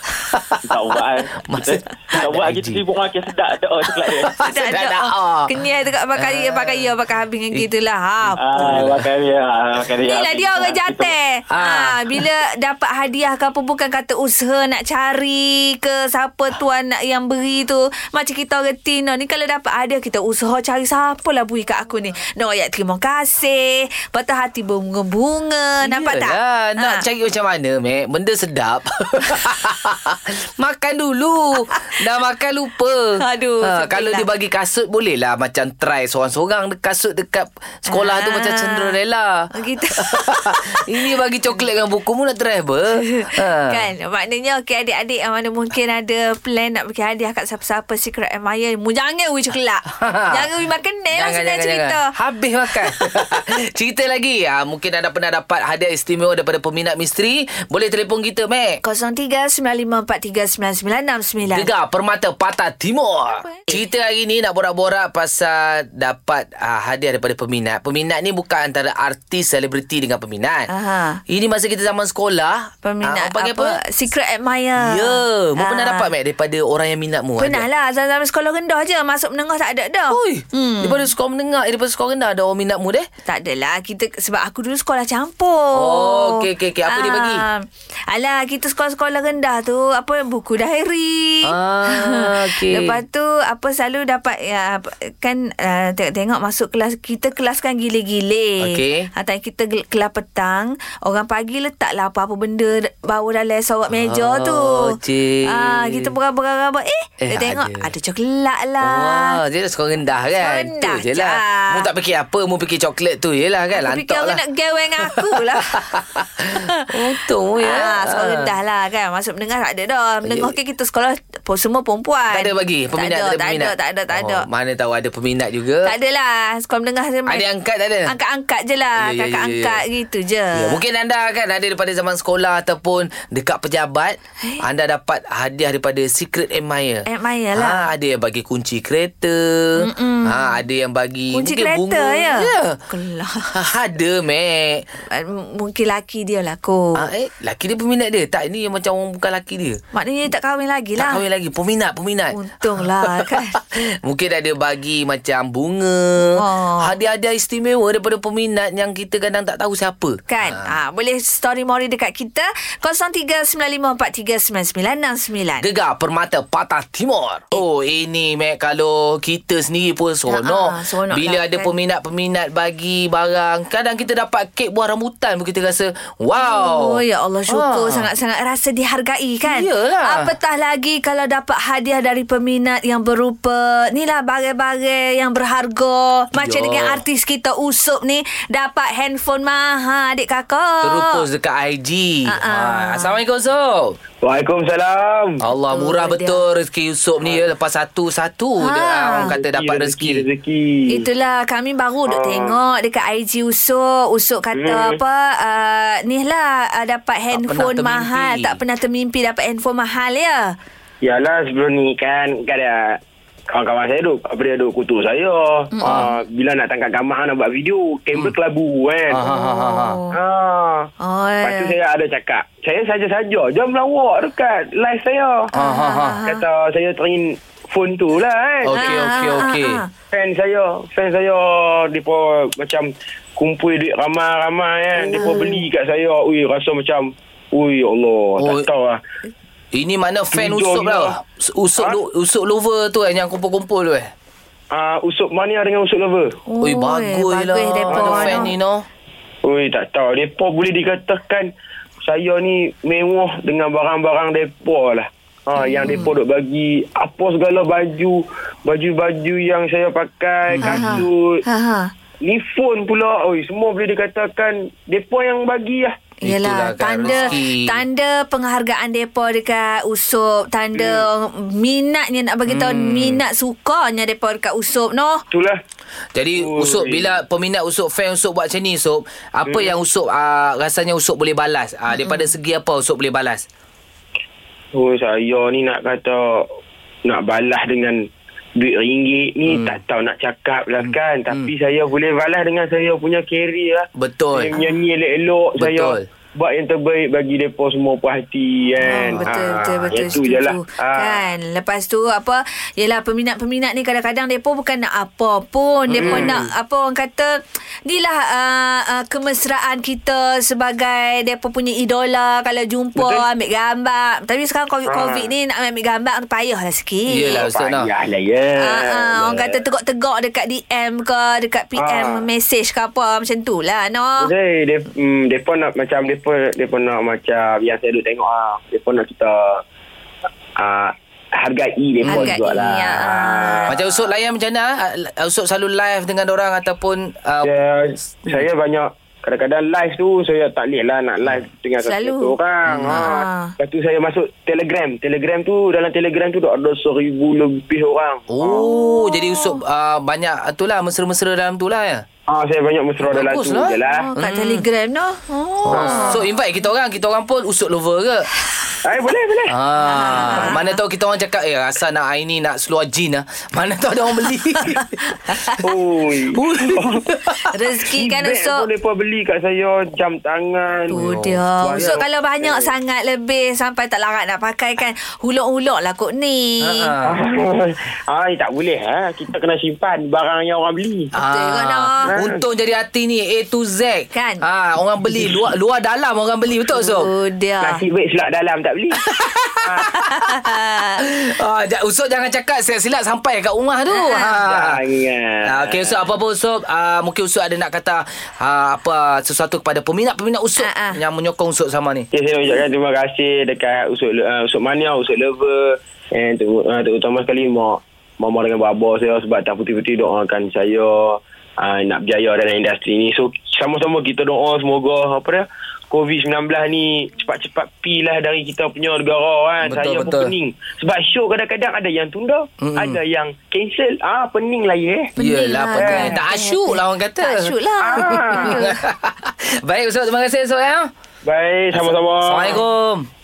Tak buat. eh. Masa- Kita, tak ada buat IG. kita sibuk makan sedap dah oh coklat dia. Tak Sedap dah. Ah. ada. Kenyai dekat pakai uh, pakai ya pakai habis dengan gitulah. Ha. Ah, Oh. makan dia. ah, Makan dia. Inilah dia orang jatah. ya, Ah. Ha. bila dapat hadiah ke apa bukan kata usaha nak cari ke siapa tuan nak yang beri tu. Macam kita orang Tino ni kalau dapat hadiah kita usaha cari siapa lah bui kat aku ni. Nak ayat terima kasih. Patah hati berbunga-bunga. Nampak tak? Yelah, Nak Ah. cari macam mana, Mek? Benda sedap. makan dulu. Dah makan lupa. Aduh, Ah, sedih kalau lah. dia bagi kasut, boleh lah macam try seorang-seorang de- kasut dekat sekolah Ah. tu Oh, macam cenderela. Gitu. Ini bagi coklat dengan buku mu nak try apa? Ha. Kan Maknanya okay, adik-adik Yang mana mungkin ada Plan nak bagi hadiah Kat siapa-siapa Secret admirer Mu jangan wui coklat Jangan wui makan ni lah Senang cerita Habis makan Cerita lagi ha, Mungkin anda pernah dapat Hadiah istimewa Daripada peminat misteri Boleh telefon kita Mac 0395439969 Gegar Permata Patah Timur. eh? Cerita hari ni nak borak-borak pasal dapat uh, hadiah daripada peminat. Peminat ni bukan antara artis, selebriti dengan peminat. Aha. Ini masa kita zaman sekolah. ah, Peminat orang panggil apa? apa? Secret admirer Ya, yeah. mu pernah Ah. dapat Mac daripada orang yang minat mu. Pernah hadiah? lah Zaman-zaman sekolah rendah je Masuk menengah tak ada dah Oi, hmm. daripada sekolah menengah, eh, daripada sekolah rendah ada orang minat mu deh. Tak adalah kita sebab aku dulu sekolah campur. Ah, Oh, okey, okey, okey. Apa dia bagi? Alah, kita sekolah-sekolah rendah tu apa buku diary. Ah, okey. Lepas tu apa selalu dapat ya, apa- kan uh, tengok-tengok masuk kelas kita kelas kan gile-gile. Okey. Ha, tadi kita gel- kelas petang, orang pagi letaklah apa-apa benda bawa dalam sorok meja Oh, tu. cik. Ah, kita berabak-abak eh, Eh, eh tengok ada. ada, coklat lah. Oh, dia dah sekolah rendah kan? Sekolah tu rendah je lah. je. Mu tak fikir apa, mu fikir coklat tu je lah kan? Aku fikir Lantak orang lah. nak geweng aku lah Untung mu ya. Ah, sekolah rendah lah kan. Masuk menengah tak ada dah. Menengah ke kita sekolah po- semua perempuan. Tak ada bagi peminat tak ada, tak peminat. ada, tak ada, tak ada. Oh, mana tahu ada peminat juga. Tak ada lah. Sekolah menengah tu main- Adik angkat tak ada? Angkat-angkat je lah. Ya, ya, ya, Kakak ya, ya. angkat gitu je. Ya, mungkin anda kan ada daripada zaman sekolah ataupun dekat pejabat, anda dapat hadiah daripada secret admirer. Eh? Admirer lah. Ha, ada yang bagi kunci kereta. Ha, ada yang bagi Kunci mungkin kereta bunga. ya. Ya. Kelah. ada, Mek. Ah, m- Mungkin laki dia lah ko. Ha, eh, laki dia peminat dia. Tak, ini yang macam orang bukan laki dia. Maknanya tak kahwin lagi Tak lah. kahwin lagi. Peminat, peminat. Untunglah kan. Mungkin ada bagi macam bunga Oh. Hadiah-hadiah istimewa daripada peminat Yang kita kadang tak tahu siapa Kan ha. Ah. Boleh story mori dekat kita 0395439969 Gegar Permata Patah Eh. Timur Oh ini Mac Kalau kita sendiri pun seronok Ha, ha, seronok Bila lah, ada kan? peminat-peminat bagi barang Kadang kita dapat kek buah rambutan pun Kita rasa wow Oh ya Allah syukur Ah. sangat-sangat rasa dihargai kan. Iyalah. Apatah lagi kalau dapat hadiah dari peminat yang berupa ni lah barang-barang yang berharga. Macam Ya. dengan artis kita Usop ni dapat handphone mahal adik kakak. Terupus dekat IG Ha, ha. ha. Assalamualaikum Sob Waalaikumsalam. Allah Betul murah dia. betul rezeki Yusof ni ya lepas satu-satu Ha. ha. orang kata dapat rezeki. Rezeki. Itulah kami baru Ah. duk tengok dekat IG Usuk. Usuk kata apa uh, ni lah uh, dapat handphone Hmm. pernah mahal. termimpi. Tak pernah termimpi dapat handphone mahal ya. Yalah sebelum ni kan kan ada kawan-kawan saya duk apa dia duk kutu saya. Hmm. Mm. Uh, bila nak tangkap gambar nak buat video, kamera mm. kelabu kan. Hmm. Ha, ha, ha, ha, ha. Ha. Oh, Lepas Eh. tu saya ada cakap, saya saja-saja je melawak dekat live saya. Ha, ha, ha. Kata saya teringin phone tu lah kan. Ah, Okey, okey, okey. Fan saya, fan saya depa macam kumpul duit ramai-ramai kan. Hmm. Depa beli kat saya. Ui rasa macam Ui ya Allah, tak Ui. tahu lah. Ini mana fan lah. Hujung usuk dia. tau. Usuk Ha? lo- usuk lover tu eh yang kumpul-kumpul tu eh. Uh, usuk mania dengan usuk lover. Oh, Oi, bagus bagus lah. depa, Mana fan no. ni no. Ui, tak tahu. Depa boleh dikatakan saya ni mewah dengan barang-barang depa lah. Ha, hmm. Yang depa duk bagi apa segala baju. Baju-baju yang saya pakai, kasut. Ha ha. Ni phone pula. Ui, semua boleh dikatakan depa yang bagi lah. Yalah Itulah kan, tanda rezeki. tanda penghargaan depa dekat Usop, Ya. tanda minatnya nak bagi tahu Hmm. minat sukanya depa dekat Usop noh. Itulah. Jadi Ui. Usop bila peminat Usop fan Usop buat macam ni Usop, apa yang Usop uh, rasanya Usop boleh balas? Uh, daripada segi apa Usop boleh balas? Oh saya ni nak kata nak balas dengan duit ringgit ni hmm. tak tahu nak cakap lah Hmm. kan tapi saya boleh balas dengan saya punya carry lah Betul. saya menyanyi elok-elok Betul. saya buat yang terbaik bagi mereka semua puas hati Oh, kan betul, Ha, Ah, betul, betul. yang tu je lah Ah. Kan. Lepas tu apa, yelah peminat-peminat ni kadang-kadang mereka bukan nak apa pun. Mereka Hmm. nak apa orang kata, ni lah uh, uh, kemesraan kita sebagai mereka punya idola. Kalau jumpa, Betul. ambil gambar. Tapi sekarang Ha. COVID-COVID Ah. ni nak ambil gambar payahlah sikit. Yelah Ustaz Nah. payahlah ya Eh, Ah, ah, orang kata tegak-tegak dekat DM ke dekat PM Ah. message ke apa macam tu lah no. Jadi dia mm, depa nak macam depa depa nak macam yang saya duk tengok ah depa nak kita ah hargai depa Hargai, juga lah. ya. Macam Usop layan macam mana? Uh, Usop selalu live dengan orang ataupun uh, saya, saya Hmm. banyak kadang-kadang live tu saya tak boleh lah nak live dengan Selalu. Hmm. Ah. satu orang. Ha. Lepas tu saya masuk Telegram. Telegram tu dalam Telegram tu dah ada seribu lebih orang. Oh, jadi Usop uh, banyak itulah mesra-mesra dalam tu lah ya. Ah saya banyak mesra dalam Bagus tu lah. je lah. Oh, kat Telegram no. Oh. So invite kita orang, kita orang pun usut lover ke? Eh boleh boleh. Ah, mana tahu kita orang cakap eh rasa nak air ni nak seluar jin lah. Mana tahu ada orang beli. Oi. Ui. Rezeki kan Beg Usop. pun mereka beli kat saya jam tangan. Oh, Eh. Tu dia. Banyak. So kalau banyak sangat lebih sampai tak larat nak pakai kan. Huluk-huluk lah kot ni. Ah. Ah, eh, tak boleh ha. Kita kena simpan barang yang orang beli. Ah, Betul ke, Noh? untung jadi hati ni A to Z. Kan? Ah, orang beli luar luar dalam orang beli betul so. Tu Oh, dia. Nasi baik selak dalam tak beli. Ah, ja- usut jangan cakap silap-silap sampai kat rumah tu. Ah, Ha. Jangan. Ah, okay, Usop. Apa pun Usop, ah, mungkin Usop ada nak kata ah, apa sesuatu kepada peminat-peminat Usop Ah, ah. yang menyokong Usop sama ni. Okay, saya nak ucapkan terima kasih dekat Usut, uh, Usut Mania, Usut Lover and ter, uh, terutama sekali mak mama dengan baba saya sebab tak putih-putih doakan saya uh, nak berjaya dalam industri ni. So sama-sama kita doa semoga apa dia COVID-19 ni cepat-cepat pi lah dari kita punya negara kan. Betul, saya pun betul. pening. Sebab show kadang-kadang ada yang tunda, Mm-mm. ada yang cancel. Ah pening lah ye. Pening Yelah, lah. pening. Kan? Tak Pening, asyuk lah orang kata. Tak syuk lah. Ah. Baik Usop, terima kasih Usop ya. Baik, sama-sama. Assalamualaikum.